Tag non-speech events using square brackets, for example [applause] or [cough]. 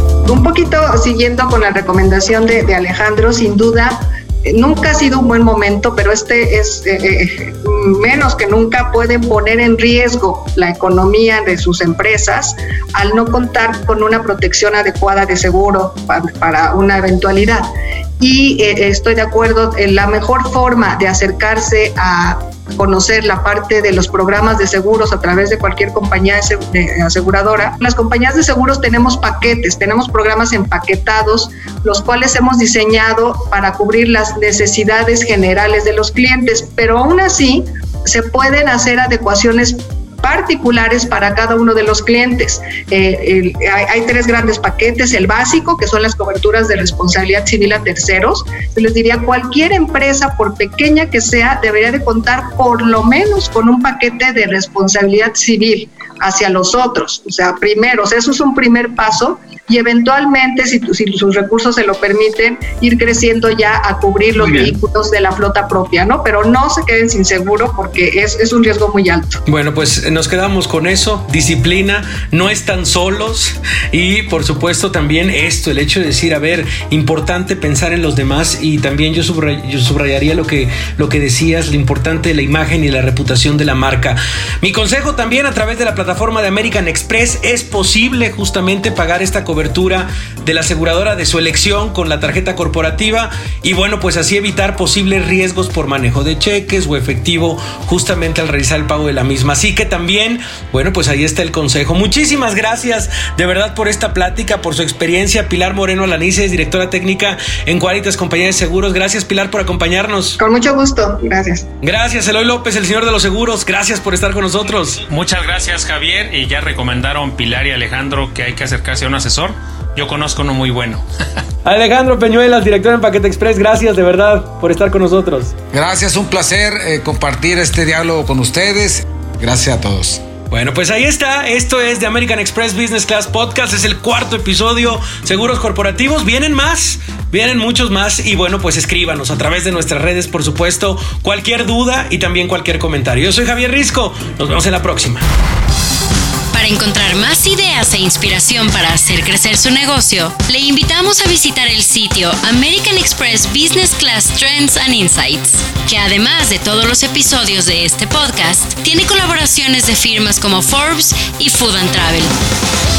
Un poquito siguiendo con la recomendación de, de Alejandro, sin duda, nunca ha sido un buen momento, pero este es eh, eh, menos que nunca pueden poner en riesgo la economía de sus empresas al no contar con una protección adecuada de seguro para, una eventualidad. Y eh, estoy de acuerdo, en la mejor forma de acercarse a conocer la parte de los programas de seguros a través de cualquier compañía aseguradora. Las compañías de seguros tenemos paquetes, tenemos programas empaquetados, los cuales hemos diseñado para cubrir las necesidades generales de los clientes, pero aún así se pueden hacer adecuaciones particulares para cada uno de los clientes. Eh, hay, tres grandes paquetes, el básico, que son las coberturas de responsabilidad civil a terceros. Les diría, cualquier empresa, por pequeña que sea, debería de contar por lo menos con un paquete de responsabilidad civil hacia los otros. O sea, primero, eso es un primer paso y eventualmente, si, si, sus recursos se lo permiten, ir creciendo ya a cubrir los vehículos de la flota propia, ¿no? Pero no se queden sin seguro porque es, es un riesgo muy alto. Bueno, pues nos quedamos con eso, disciplina, no están solos y por supuesto también esto, el hecho de decir, a ver, importante pensar en los demás y también yo, yo subrayaría lo que, lo que decías, lo importante de la imagen y la reputación de la marca. Mi consejo también a través de la plataforma de American Express es posible justamente pagar esta cobertura de la aseguradora de su elección con la tarjeta corporativa y bueno, pues así evitar posibles riesgos por manejo de cheques o efectivo justamente al realizar el pago de la misma. Así que también, bueno, pues ahí está el consejo. Muchísimas gracias de verdad por esta plática, por su experiencia. Pilar Moreno Alanice es directora técnica en Cuaritas Compañía de Seguros. Gracias Pilar por acompañarnos. Con mucho gusto, gracias. Gracias Eloy López, el señor de los seguros. Gracias por estar con nosotros. Muchas gracias Javier y ya recomendaron Pilar y Alejandro que hay que acercarse a un asesor yo conozco uno muy bueno. [laughs] Alejandro Peñuelas, director en Paquete Express, gracias de verdad por estar con nosotros. Gracias, un placer eh, compartir este diálogo con ustedes. Gracias a todos. Bueno, pues ahí está. Esto es de American Express Business Class Podcast. Es el cuarto episodio. Seguros corporativos. Vienen más. Vienen muchos más. Y bueno, pues escríbanos a través de nuestras redes, por supuesto. Cualquier duda y también cualquier comentario. Yo soy Javier Risco. Nos vemos en la próxima. Encontrar más ideas e inspiración para hacer crecer su negocio, le invitamos a visitar el sitio American Express Business Class Trends and Insights, que además de todos los episodios de este podcast, tiene colaboraciones de firmas como Forbes y Food and Travel